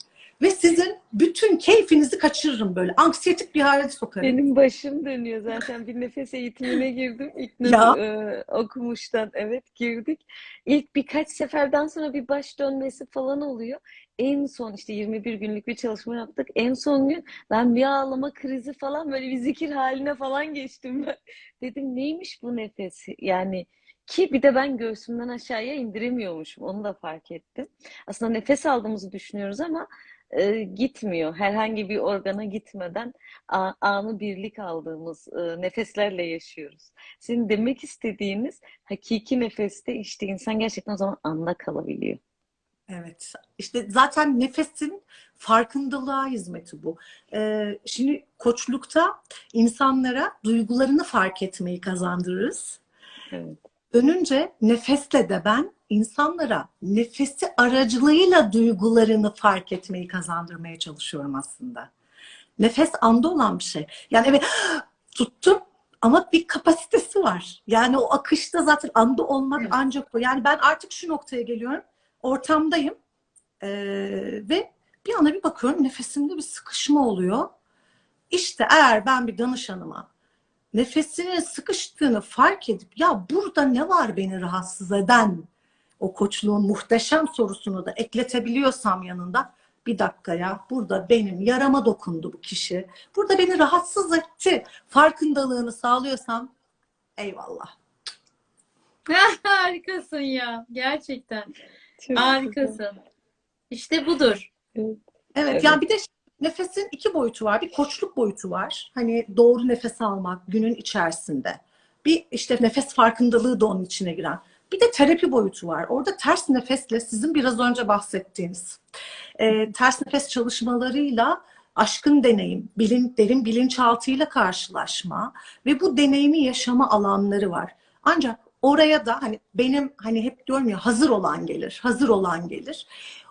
Ve sizin bütün keyfinizi kaçırırım böyle. Anksiyetik bir hale sokarım. Benim başım dönüyor zaten. Bir nefes eğitimine girdim. İlknur Ya. e, okumuştan. Evet girdik. İlk birkaç seferden sonra bir baş dönmesi falan oluyor. En son işte 21 günlük bir çalışma yaptık. En son gün ben bir ağlama krizi falan böyle bir zikir haline falan geçtim ben. Dedim neymiş bu nefesi? Yani ki bir de ben göğsümden aşağıya indiremiyormuşum. Onu da fark ettim. Aslında nefes aldığımızı düşünüyoruz ama e, gitmiyor. Herhangi bir organa gitmeden a- anı birlik aldığımız e, nefeslerle yaşıyoruz. Sizin demek istediğiniz hakiki nefeste işte insan gerçekten o zaman anda kalabiliyor. Evet. İşte zaten nefesin farkındalığa hizmeti bu. Ee, şimdi koçlukta insanlara duygularını fark etmeyi kazandırırız. Evet. Dönünce nefesle de ben insanlara nefesi aracılığıyla duygularını fark etmeyi kazandırmaya çalışıyorum aslında. Nefes anda olan bir şey. Yani evet tuttum ama bir kapasitesi var. Yani o akışta zaten anda olmak Evet. ancak o. Yani ben artık şu noktaya geliyorum. Ortamdayım ee, ve bir anda bir bakıyorum nefesimde bir sıkışma oluyor. İşte eğer ben bir danışanıma nefesinin sıkıştığını fark edip ya burada ne var beni rahatsız eden o koçluğun muhteşem sorusunu da ekletebiliyorsam yanında bir dakika ya burada benim yarama dokundu bu kişi. Burada beni rahatsız etti. Farkındalığını sağlıyorsam eyvallah. Harikasın ya. Gerçekten. Çok güzel. Harikasın. İşte budur. Evet, Evet. yani bir de nefesin iki boyutu var. Bir koçluk boyutu var. Hani doğru nefes almak günün içerisinde. Bir işte nefes farkındalığı da onun içine giren. Bir de terapi boyutu var. Orada ters nefesle sizin biraz önce bahsettiğiniz e, ters nefes çalışmalarıyla aşkın deneyim, bilin, derin bilinçaltıyla karşılaşma ve bu deneyimi yaşama alanları var. Ancak oraya da hani benim hani hep diyorum ya hazır olan gelir, hazır olan gelir.